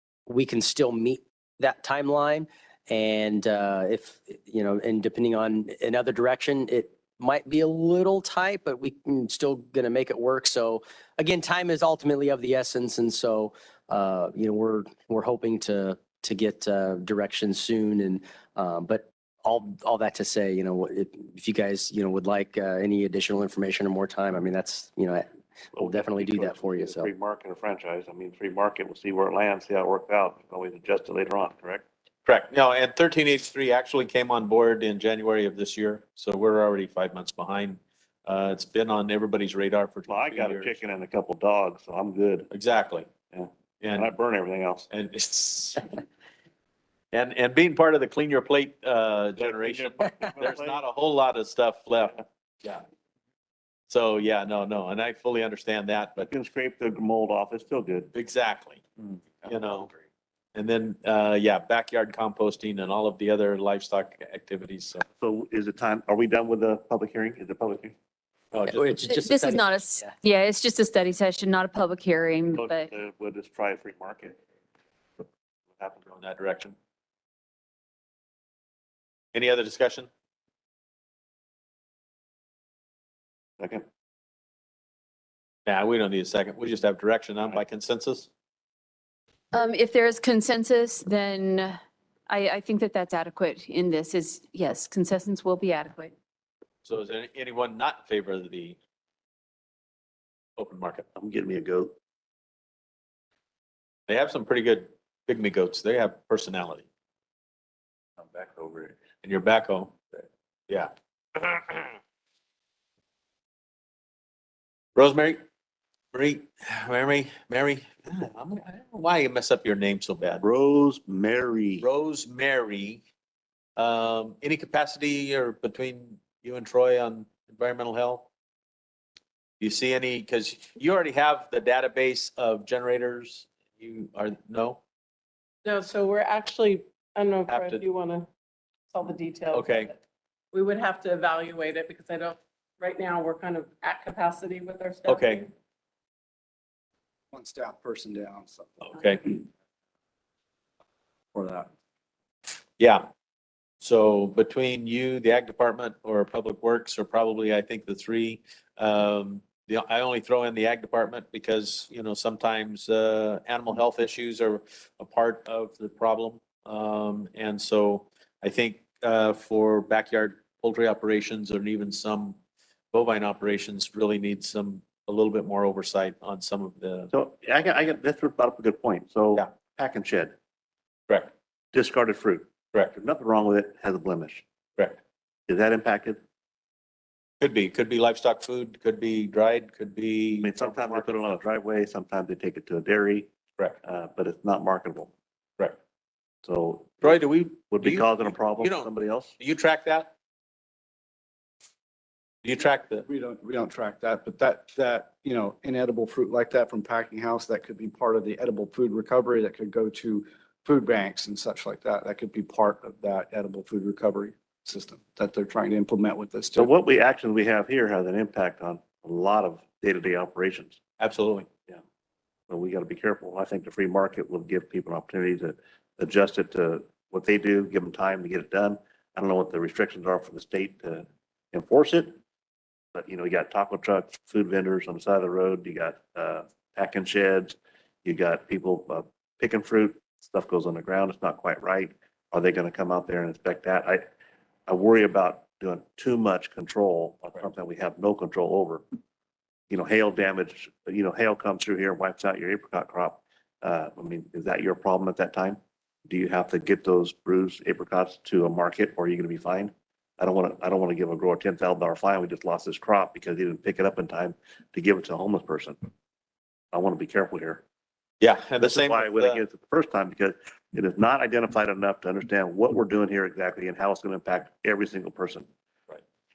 we can still meet that timeline. And, uh, if, you know, and depending on another direction, it might be a little tight, but we can still gonna make it work. So again, time is ultimately of the essence. And so, uh, you know, we're, we're hoping to, to get, uh, direction soon and, um, but all, all that to say, you know, what- if, if you guys, you know, would like, uh, any additional information or more time, I mean, that's, you know, we'll definitely do that for you. So. Free market or franchise, I mean, free market, we'll see where it lands, see how it works out, We can always adjust it later on, correct? Correct. No, and thirteen eighty-three actually came on board in January of this year, so we're already five months behind. Uh, it's been on everybody's radar for. Well, I two got a years. chicken and a couple dogs, so I'm good, Exactly. Yeah. and I And, burn everything else. and it's, and, and being part of the Clean Your Plate, uh, generation, there's not a whole lot of stuff left. Yeah. So, yeah, no, no, and I fully understand that, but You Can scrape the mold off, it's still good. exactly. Hmm. You know, and then, uh, yeah, backyard composting and all of the other livestock activities, so. So is it time, are we done with the public hearing? Is the public hearing? oh, just- It's Th- just a This is study. not a, s- yeah, it's just a study session, not a public hearing, but Uh, We'll just try a free market. What happens in on that? that direction. Any other discussion? Second, Nah, we don't need a second. We just have direction on by consensus. um, if there is consensus, then I, I think that that's adequate in this is, yes, consensus will be adequate. So is there anyone not in favor of the open market? I'm getting me a goat. They have some pretty good pygmy goats. They have personality. I'm back over it. And your backhoe, yeah. Rosemary, Marie, Mary, Mary, God, I'm- I don't know why you mess up your name so bad. Rosemary. Rosemary, um, any capacity or between you and Troy on environmental health? You see any, because you already have the database of generators, you are, no? No, so we're actually, I don't know, Have Fred, to- if you want to tell the details. of Okay. it. We would have to evaluate it because I don't, right now, we're kind of at capacity with our staff. Okay. one staff person down, so Okay, for that. yeah. So between you, the ag department or public works are probably, I think, the three. Um, the, I only throw in the ag department because, you know, sometimes, uh, animal health issues are a part of the problem. Um, and so I think, uh, for backyard poultry operations and even some bovine operations really need some, a little bit more oversight on some of the, So I got, I got, that's brought up a good point. So Yeah. pack and shed, correct, discarded fruit. correct, There's nothing wrong with it, has a blemish. correct. Is that impacted? Could be, could be livestock food, could be dried, could be. I mean, sometimes they put it on a driveway, sometimes they take it to a dairy, Correct, uh, but it's not marketable. correct. So Troy, do we, would Do be you- causing a problem you to don't- somebody else? Do you track that? Do you track the, We don't, we don't track that, but that, that, you know, inedible fruit like that from packing house, that could be part of the edible food recovery that could go to food banks and such like that. That could be part of that edible food recovery system that they're trying to implement with this So too. what we, actions we have here has an impact on a lot of day-to-day operations. absolutely. But we got to be careful. I think the free market will give people an opportunity to adjust it to what they do, give them time to get it done. I don't know what the restrictions are for the state to enforce it. But, you know, you got taco trucks, food vendors on the side of the road, you got, uh, packing sheds, you got people uh, picking fruit, stuff goes on the ground, it's not quite right. Are they going to come out there and inspect that? I, I worry about doing too much control on something we have no control over you know, hail damage, you know, hail comes through here and wipes out your apricot crop. Uh, I mean, is that your problem at that time? Do you have to get those bruised apricots to a market or are you gonna be fined? I don't wanna, I don't wanna give a grower ten thousand dollar fine. We just lost this crop because he didn't pick it up in time to give it to a homeless person. I wanna be careful here. Yeah, and the This is same. why I with, went uh, against it the first time because it is not identified enough to understand what we're doing here exactly and how it's gonna impact every single person. Right.